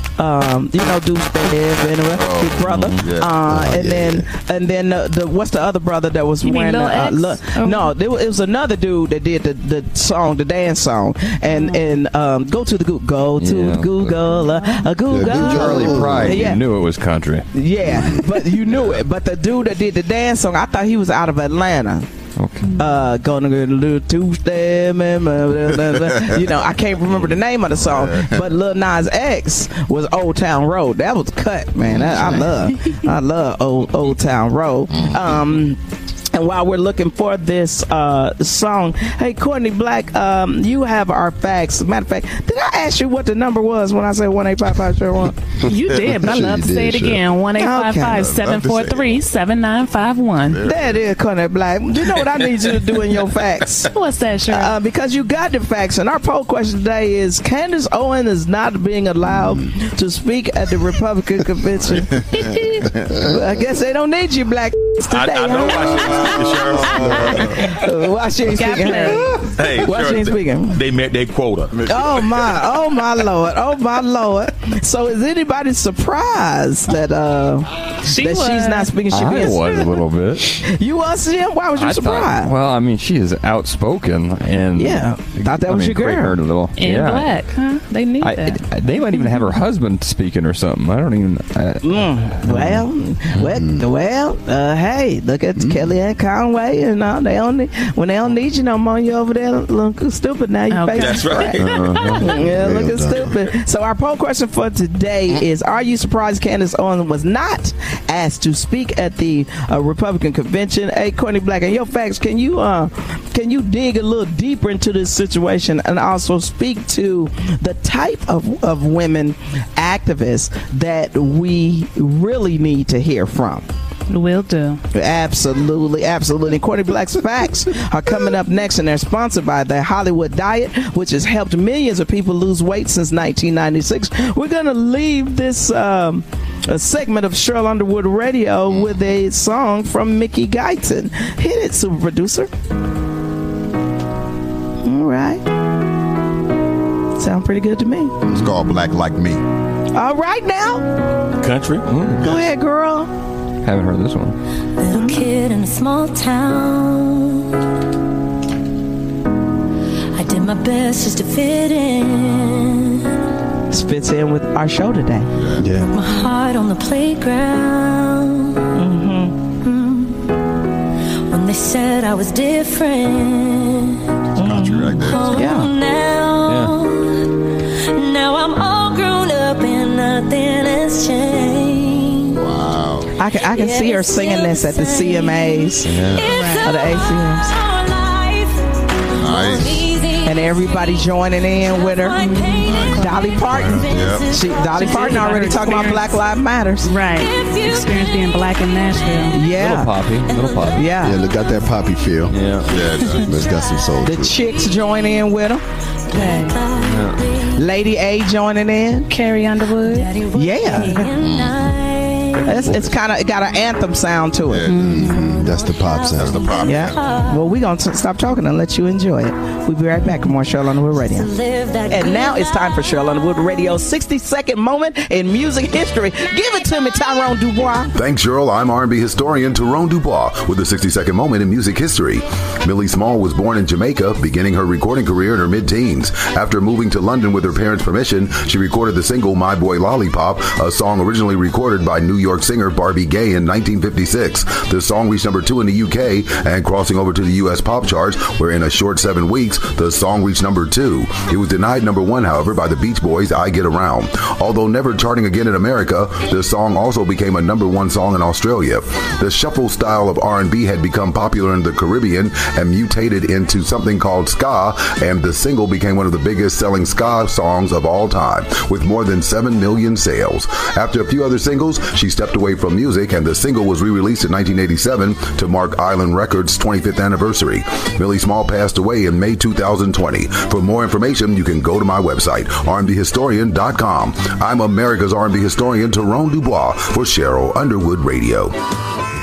um you know Deuce Dave and uh, his brother yeah. uh Oh, and yeah, then and then uh, the what's the other brother that was You mean wearing Lil the, uh, X? Lil- Oh. no there it was another dude that did the, the song the dance song and and um go to the Google go to Yeah. Google uh, a Google Charley Pride, yeah you knew it was country. yeah but you knew it but the dude that did the dance song I thought he was out of Atlanta Okay. uh, gonna get a little Tuesday, man, you know, I can't remember the name of the song, but Lil Nas X was Old Town Road. That was cut, man. That, I love, I love Old Old Town Road. Um, and while we're looking for this uh, song, hey Courtney Black, um, you have our facts. Matter of fact, did I ask you what the number was when I said one eight five five zero one? You did, but I love to say it sure. again. 1 743 7951. That is Courtney Black. You know what I need you to do in your facts. What's that, Cheryl? Uh, because you got the facts. And our poll question today is Candace Owen is not being allowed to speak at the Republican convention. I guess they don't need you, black today. I, I know why she's speaking, Cheryl. Uh, Why she ain't speaking? Hey, Why she Cheryl, ain't speaking? They met their quota. Oh my, oh my lord, oh my lord. So is anybody surprised that uh She that she's not speaking. She I is. was a little bit. You was Jim? Why was you I surprised? Thought, well, I mean, she is outspoken, and Yeah, thought that I was mean, your create girl. her a little. In yeah. black, huh? They need I, that. I- they might even have her husband speaking or something. I don't even. Uh, Mm, well, well, well, uh, hey, look at Kelly and Conway, and uh, they only when they don't need you no more, you over there looking stupid now. You Okay. face That's right. Yeah, looking done. stupid. So our poll question for today is: Are you surprised Candace Owens was not asked to speak at the uh, Republican convention? Hey, Courtney Black, and your facts. Can you uh, can you dig a little deeper into this situation and also speak to the type of of women activists that we really need to hear from? Will do. Absolutely, absolutely. Courtney Black's facts are coming up next, and they're sponsored by the Hollywood Diet, which has helped millions of people lose weight since 1996. We're going to leave this um, a segment of Cheryl Underwood Radio with a song from Mickey Guyton. Hit it, super producer. All right. Sound pretty good to me. It's called Black Like Me. All right now. Country. Go ahead, girl. Haven't heard this one. Little kid in a small town. I did my best just to fit in. This fits in with our show today. Yeah. My heart on the playground. Mm. When they said I was different. Country right there. Oh, Yeah. now, now I'm all grown up and nothing has changed. Wow. I can, I can see her singing this at the CMAs or the ACMs. Nice. And everybody joining in with her. Dolly Parton. Yep. She, Dolly Parton already talking about Black Lives Matters. Right. Experience being black in Nashville. Little Yeah. poppy, little poppy. Yeah. Yeah, look, got that poppy feel. Yeah. Yeah, it does. it's got some soul The to chicks join in with them. her. Lady A joining in. Carrie Underwood. Yeah. It's, it's kind of it got an anthem sound to it. Mhm, That's the pop sound. That's the problem. Yeah. Well, we're going to stop talking and let you enjoy it. We'll be right back with more Cheryl Underwood Radio. And now it's time for Cheryl Underwood Radio's 60 second moment in music history. Give it to me, Tyrone Dubois. Thanks, Cheryl. I'm R&B historian Tyrone Dubois with the 60-second moment in music history. Millie Small was born in Jamaica, beginning her recording career in her mid-teens. After moving to London with her parents' permission, she recorded the single "My Boy Lollipop," a song originally recorded by New York singer Barbie Gaye in 1956. The song reached number two in the UK and crossing over to the US pop charts, where in a short seven weeks, the song reached number two. It was denied number one, however, by the Beach Boys' "I Get Around." Although never charting again in America, the song also became a number one song in Australia. The shuffle style of R&B had become popular in the Caribbean and mutated into something called ska, and the single became one of the biggest selling ska songs of all time, with more than 7 million sales. After a few other singles, she stepped away from music, and the single was re-released in 1987 to mark Island Records' 25th anniversary. Millie Small passed away in May 2020. For more information, you can go to my website, rmdhistorian.com. I'm America's R&B historian, Tyrone Dubois, for Cheryl Underwood Radio.